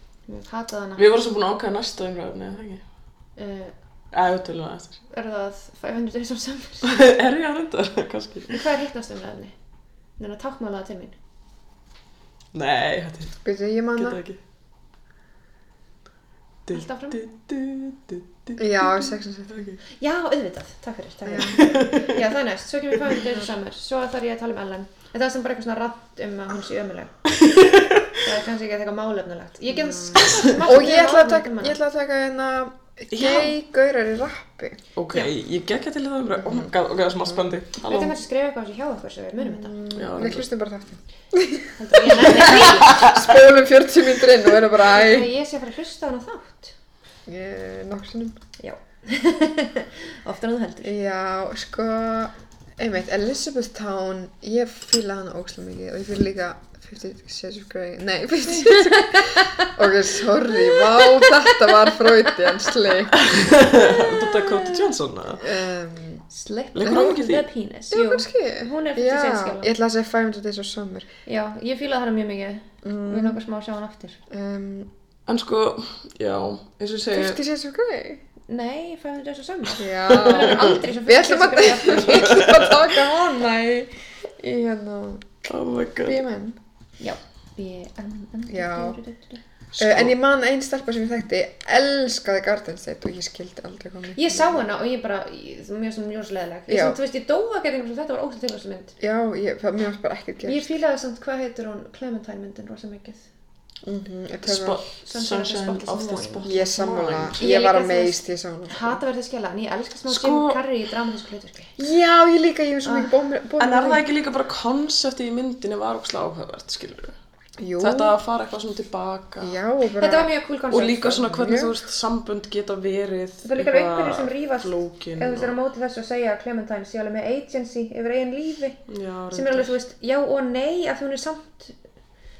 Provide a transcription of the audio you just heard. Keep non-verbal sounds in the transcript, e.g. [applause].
Ég hætti hana. Við vorum svo búin að ákvæða næsta umræðinni, eða ekki? Uh, Æ, við tölum það eftir. [laughs] er það 500 days of summer? er ég að reynda? Kanski. Hvað er um hitt næstum reyðinni? Núna tákmálaða til mín. Nei, þetta er- veitu, ég manna getur ekki. Du- Haltu áfram. du- du- du- du- du- Já, du- sex and du- du- du- Já, auðvitað, takk fyrir, takk Já. fyrir. Já, það er næst, svo kemur 500 days of summer, svo þarf ég að tala um Ellen. En það er sem bara eitthvað svona rætt um að hún sé ömuleg. það er kannski ekki eitthvað málefnilegt. Ég get um skemmt Og ég ætla að taka, ég ætla að taka hérna Gay gaurar í rappi Ok, ég gekk ekki til þetta umræð. Oh my god, ok, það er smá spöndi. Við veitum að skrifa eitthvað sem hjá okkur sem við munum þetta. Já, Mm, Við reyndar. hlustum bara þáttum Heldur ég nefnir Spólum 40 mínútur inn og erum bara æ því að ég sé að fara að hlusta á hana þátt. Ég- Nokkur sinnum [laughs] Já. Oftar en þú heldur. Já, sko, einmitt, Elizabeth Town, ég fýla hana ógslum mikið og ég fýla líka 50 Shades of Grey, nei, 50 Shades of ok, sorry, vá, þetta var fröyti hans leik. Þetta er Cody Johnson, eða? Um, Slip Leikur hún ekki í því? the penis. já, kannski. Hún er 50 Já, Shades Grey. Ég ætla að segja 500 Days of Summer. Mm, Já, ég fílaði hana mjög mikið. Við nokkar smá að sjá hana aftur. Um, En sko, já, eins og ég segi... 50 Shades of Grey? Nei, 500 days of summer. Já. Hún verður aldrei svo Við ætlum að, 50 Shades of Grey [laughs] við ætlum að taka hana í, í hérna, Oh my god. BMN. Já. B-M-N. Já. Sko, Uh, en ég man einn stelpa sem ég þekkti, elskaði Garden State og ég skildi aldrei komið. Ég sá hana og ég bara, ég- það var mjög svona ljósleðileg. Ég Já. samt, þú veist, ég dóa ekki einhvern veginn, þetta var ógætt tilvægstu mynd. Já, ég, það, mér varst bara ekkert gert. Ég fílaði samt, hvað heitur hún, Clementine myndin rosa mikið. Mhm, ég töfra. Spot- Sunshine Sunshine of the Spotless Spot. Ég er sammála, Mind. Ég ég var að líka, þú meist veist- því ég sá hana. Hata verði skjala, en ég elska smá Sko- Jim Carrey í dramatísku hlutverki. Já, ég líka, ég hef svo mikið bómið. En er það ekki líka bara konseptið í myndinni var ógslag áhugavert, skilur við? Jú, Þetta að fara eitthvað svona tilbaka já, bara. Þetta var mjög cool koncept. og líka svona hvernig Mjög. þú veist sambund geta verið Það er líka alveg einhverjir sem rífast, flókin eða þú veist, er á móti þessu að segja að Clementine sé alveg með agency yfir eigin lífi, já, sem er alveg, þú veist, já og nei, af því hún er samt